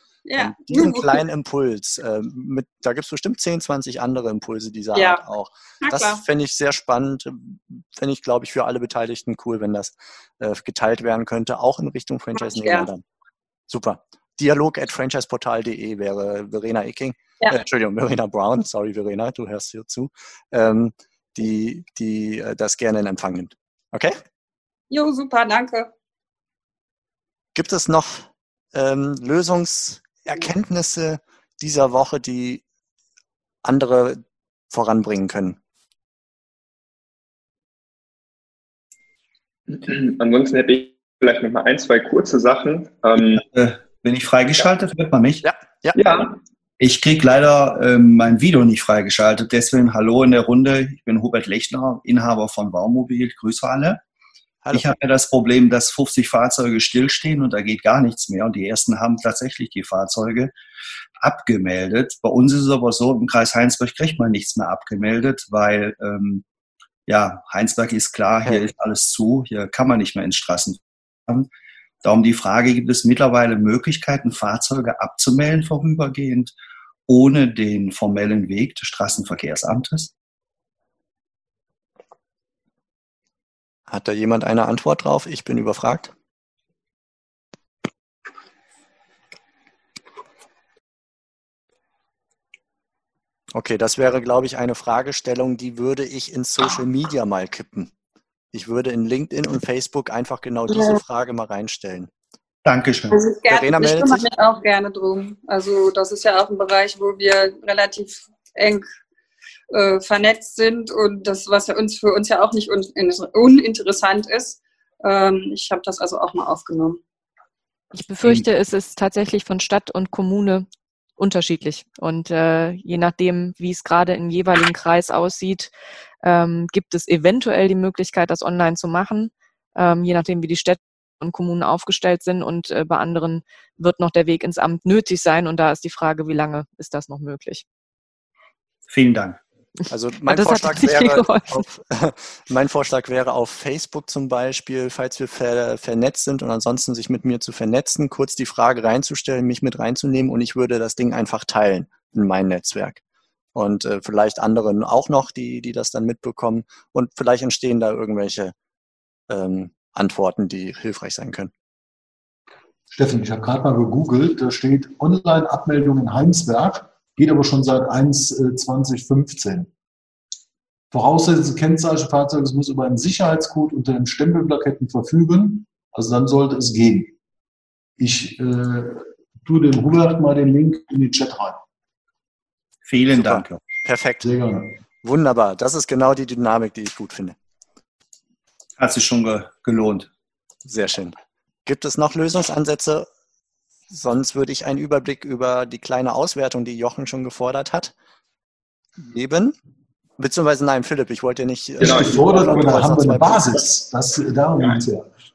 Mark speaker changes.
Speaker 1: Ja. Und diesen kleinen Impuls, äh, mit, da gibt es bestimmt 10, 20 andere Impulse dieser ja. Art auch. Na, das fände ich sehr spannend. Fände ich, glaube ich, für alle Beteiligten cool, wenn das äh, geteilt werden könnte, auch in Richtung Franchise-Nehmer dann. Super. Dialog at franchiseportal.de wäre Verena Icking. Ja. Äh, Entschuldigung, Verena Brown. Sorry, Verena, du hörst hier zu. Ähm, die, die äh, das gerne in Empfang nimmt. Okay?
Speaker 2: Jo, super, danke.
Speaker 1: Gibt es noch ähm, Lösungserkenntnisse dieser Woche, die andere voranbringen können?
Speaker 3: Ansonsten hätte ich vielleicht noch mal ein, zwei kurze Sachen.
Speaker 4: Ähm, äh, bin ich freigeschaltet? Ja. Hört man mich?
Speaker 1: Ja.
Speaker 4: ja. ja. Ich kriege leider ähm, mein Video nicht freigeschaltet. Deswegen hallo in der Runde. Ich bin Hubert Lechner, Inhaber von Baumobil. Grüße alle. Hallo. Ich habe ja das Problem, dass 50 Fahrzeuge stillstehen und da geht gar nichts mehr. Und die ersten haben tatsächlich die Fahrzeuge abgemeldet. Bei uns ist es aber so, im Kreis Heinsberg kriegt man nichts mehr abgemeldet, weil ähm, ja, Heinsberg ist klar, hier ist alles zu, hier kann man nicht mehr ins Straßen fahren. Darum die Frage, gibt es mittlerweile Möglichkeiten, Fahrzeuge abzumelden vorübergehend, ohne den formellen Weg des Straßenverkehrsamtes?
Speaker 1: Hat da jemand eine Antwort drauf? Ich bin überfragt. Okay, das wäre, glaube ich, eine Fragestellung, die würde ich in Social Media mal kippen. Ich würde in LinkedIn und Facebook einfach genau diese ja. Frage mal reinstellen.
Speaker 4: Dankeschön.
Speaker 2: Also gerne, ich kümmere mich auch gerne drum. Also das ist ja auch ein Bereich, wo wir relativ eng äh, vernetzt sind und das, was ja uns für uns ja auch nicht un uninteressant ist. Ähm, ich habe das also auch mal aufgenommen.
Speaker 5: Ich befürchte, es ist tatsächlich von Stadt und Kommune unterschiedlich. Und äh, je nachdem, wie es gerade im jeweiligen Kreis aussieht, ähm, gibt es eventuell die Möglichkeit, das online zu machen, ähm, je nachdem, wie die Städte und Kommunen aufgestellt sind. Und äh, bei anderen wird noch der Weg ins Amt nötig sein. Und da ist die Frage, wie lange ist das noch möglich?
Speaker 4: Vielen Dank.
Speaker 1: Also mein, Vorschlag wäre, auf, mein Vorschlag wäre auf Facebook zum Beispiel, falls wir ver, vernetzt sind und ansonsten sich mit mir zu vernetzen, kurz die Frage reinzustellen, mich mit reinzunehmen und ich würde das Ding einfach teilen in mein Netzwerk. Und äh, vielleicht anderen auch noch, die, die das dann mitbekommen. Und vielleicht entstehen da irgendwelche ähm, Antworten, die hilfreich sein können.
Speaker 6: Steffen, ich habe gerade mal gegoogelt, da steht Online-Abmeldung in Heinsberg, geht aber schon seit 1 2015. Voraussetzung Kennzeichen Fahrzeuges muss über einen Sicherheitscode unter den Stempelplaketten verfügen. Also dann sollte es gehen. Ich äh, tue dem Hubert mal den Link in den Chat rein.
Speaker 1: Vielen Super. Dank. Perfekt. Sehr gerne. Wunderbar. Das ist genau die Dynamik, die ich gut finde.
Speaker 4: Hat sich schon ge gelohnt.
Speaker 1: Sehr schön. Gibt es noch Lösungsansätze? Sonst würde ich einen Überblick über die kleine Auswertung, die Jochen schon gefordert hat, geben. Beziehungsweise nein, Philipp, ich wollte nicht.
Speaker 6: Äh, genau, gefordert, aber da haben wir eine Basis. Das, darum ja. geht ja.